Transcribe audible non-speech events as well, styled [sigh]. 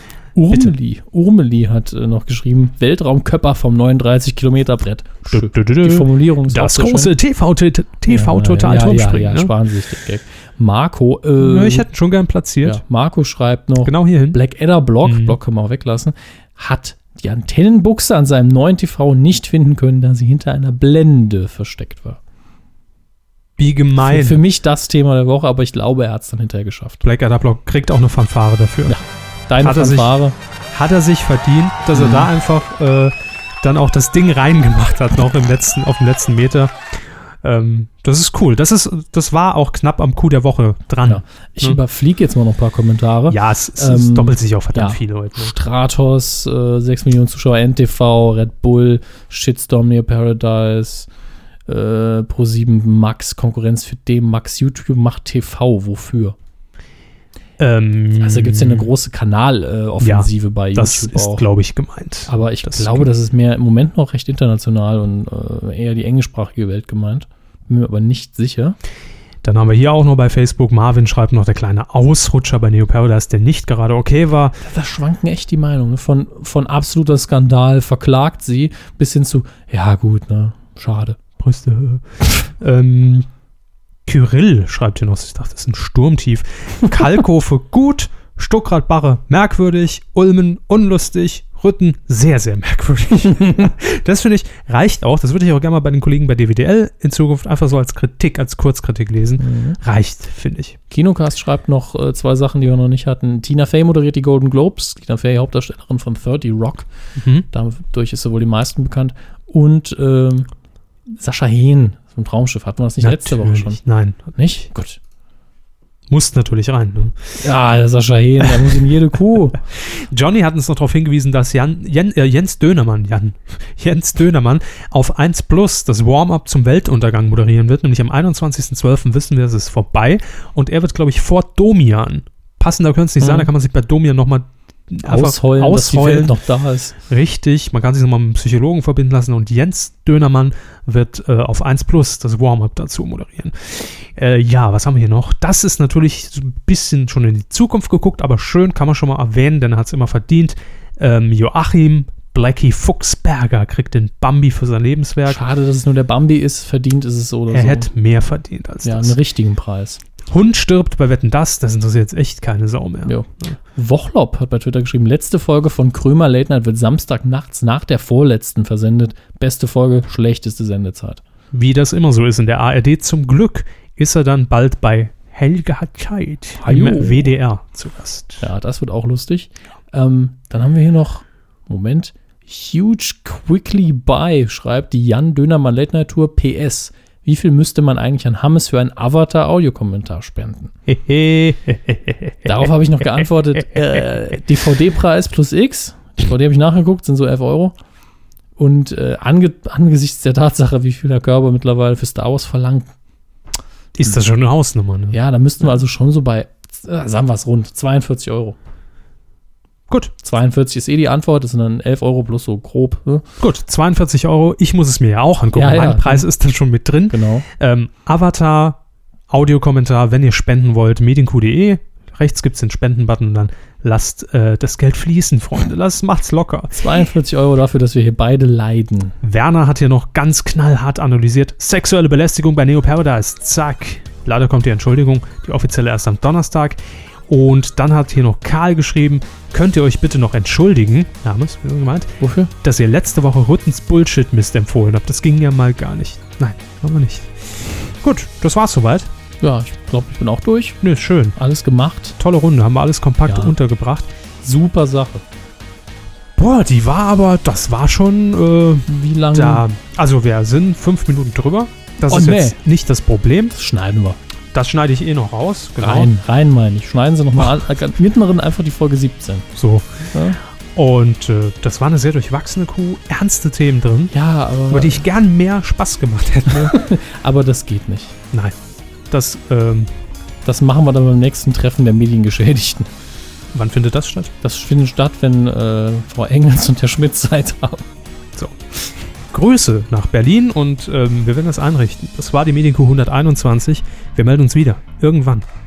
Urmeli. Urmeli hat äh, noch geschrieben, Weltraumköpper vom 39-Kilometer-Brett. Schön. Die Formulierung ist Das auch so schön. große TV-Total-Turmspringen. Ja, ja, ja, sparen Sie sich den Gag. Marco, ne? äh, ne? Ich hätte ihn schon gern platziert. ja, Marco schreibt noch, Genau hier hin. Black Adder Block, Mhm. Block können wir auch weglassen, hat die Antennenbuchse an seinem neuen TV nicht finden können, da sie hinter einer Blende versteckt war. Wie gemein. Für, für mich das Thema der Woche, aber ich glaube, er hat es dann hinterher geschafft. Black Adder Block kriegt auch eine Fanfare dafür. Deine Hat er sich- Fanfare. Hat er sich verdient, dass Mhm. er da einfach äh, dann auch das Ding reingemacht hat, noch im letzten, auf dem letzten Meter. Ähm, das ist cool. Das, ist, das war auch knapp am Coup der Woche dran. Ja. Ja, Ich Hm. überfliege jetzt mal noch ein paar Kommentare. es, es, es Ähm, doppelt sich auch verdammt ja. viel heute. ne? Stratos, äh, 6 Millionen Zuschauer, NTV, Red Bull, Shitstorm Near Paradise, äh, Pro7 Max, Konkurrenz für dem Max, YouTube macht TV, wofür? Ähm, Also gibt es ja eine große Kanaloffensive bei YouTube Das ist, auch. glaube ich, gemeint. Aber ich Das glaube, das ist mehr im Moment noch recht international und äh, eher die englischsprachige Welt gemeint. Bin mir aber nicht sicher. Dann haben wir hier auch noch bei Facebook, Marvin schreibt noch der kleine Ausrutscher bei Neo Paradise, der nicht gerade okay war. Da schwanken echt die Meinungen. ne? Von, von absoluter Skandal verklagt sie bis hin zu, ja gut, ne, schade. Brüste. [laughs] ähm, Kyrill schreibt hier noch, ich dachte, das ist ein Sturmtief. Kalkofe gut, Stuckrad Barre merkwürdig, Ulmen unlustig, Rütten sehr, sehr merkwürdig. [laughs] das finde ich, reicht auch. Das würde ich auch gerne mal bei den Kollegen bei DWDL in Zukunft einfach so als Kritik, als Kurzkritik lesen. Mhm. Reicht, finde ich. Kinocast schreibt noch äh, zwei Sachen, die wir noch nicht hatten. Tina Fey moderiert die Golden Globes. Tina Fey, Hauptdarstellerin von 30 Rock. Mhm. Dadurch ist sie wohl die meisten bekannt. Und ähm, Sascha Hehn vom Traumschiff. Hatten wir das nicht letzte Woche schon? Natürlich. Nein, Nicht? Gut. muss natürlich rein. Ne? Ja, der Sascha Hehn, da muss ihm [laughs] jede Kuh. Johnny hat uns noch darauf hingewiesen, dass Jan, Jen, äh, Jens Dönermann, Jan, [laughs] Jens Dönermann auf 1 Plus das Warm-up zum Weltuntergang moderieren wird. Nämlich am 21.12. wissen wir, es ist vorbei. Und er wird, glaube ich, vor Domian. Passender könnte es nicht sein, Mhm. da kann man sich bei Domian nochmal Ausheulen, dass die Welt ausheulen. noch da ist. Richtig, man kann sich nochmal mit einem Psychologen verbinden lassen und Jens Dönermann wird äh, auf 1 Plus das Warm-up dazu moderieren. Äh, ja, was haben wir hier noch? Das ist natürlich so ein bisschen schon in die Zukunft geguckt, aber schön kann man schon mal erwähnen, denn er hat es immer verdient. Ähm, Joachim Blackie Fuchsberger kriegt den Bambi für sein Lebenswerk. Schade, dass es nur der Bambi ist. Verdient ist es so oder er so. hätte mehr verdient als ja, einen das. richtigen Preis. Hund stirbt bei Wetten Das, das interessiert jetzt echt keine Sau mehr. Jo. Wochlop hat bei Twitter geschrieben, letzte Folge von Krömer Late Night wird Samstag nachts nach der vorletzten versendet. Beste Folge, schlechteste Sendezeit. Wie das immer so ist in der ARD, zum Glück ist er dann bald bei Helge hat Zeit Hallo. im WDR zu Gast. [laughs] Ja, das wird auch lustig. Ähm, dann haben wir hier noch, Moment, Huge Quickly Buy schreibt die Jan Dönermann Late Night Tour PS. wie viel müsste man eigentlich an Hammes für einen Avatar-Audiokommentar spenden? Darauf habe ich [laughs] noch geantwortet, äh, DVD-Preis plus X. DVD habe ich nachgeguckt, sind so 11 Euro. Und äh, ange angesichts der Tatsache, wie viel der Körper mittlerweile für Star Wars verlangt, Ist das schon eine Hausnummer? Ne? ja, da müssten wir also schon so bei, äh, sagen wir es rund, 42 Euro. Gut, 42 ist eh die Antwort, das sind dann 11 Euro plus so grob. Ne? gut, 42 Euro. Ich muss es mir ja auch angucken. Ja, ja. mein Preis ist dann schon mit drin. Genau. Ähm, Avatar, Audiokommentar, wenn ihr spenden wollt, medienq.de. Rechts gibt es den Spendenbutton und dann lasst äh, das Geld fließen, Freunde. Lasst, macht's locker. 42 Euro dafür, dass wir hier beide leiden. Werner hat hier noch ganz knallhart analysiert. Sexuelle Belästigung bei Neo Paradise. Zack. Leider kommt die Entschuldigung, die offizielle erst am Donnerstag. Und dann hat hier noch Karl geschrieben, könnt ihr euch bitte noch entschuldigen, namens, wie gemeint, Wofür? dass ihr letzte Woche Rüttens Bullshit Mist empfohlen habt. Das ging ja mal gar nicht. Nein, haben wir nicht. Gut, das war's soweit. Ja, ich glaube, ich bin auch durch. Nö, ist schön. Alles gemacht. Tolle Runde, haben wir alles kompakt Ja. untergebracht. Super Sache. Boah, die war aber, das war schon Wie äh, lange? da. Also wir sind fünf Minuten drüber. Das Oh, ist nee. jetzt nicht das Problem. Das schneiden wir. Das schneide ich eh noch raus. Genau. Rein, rein meine ich. Schneiden Sie nochmal an. Mittleren einfach die Folge 17. So. Ja. Und äh, das war eine sehr durchwachsene Kuh. Ernste Themen drin, Ja, über aber, die ich gern mehr Spaß gemacht hätte. aber das geht nicht. Nein. Das, ähm, Das machen wir dann beim nächsten Treffen der Mediengeschädigten. wann findet das statt? Das findet statt, wenn äh, Frau Engels und Herr Schmidt Zeit haben. Grüße nach Berlin und ähm, wir werden das einrichten. Das war die Medienkuh 121. Wir melden uns wieder. Irgendwann.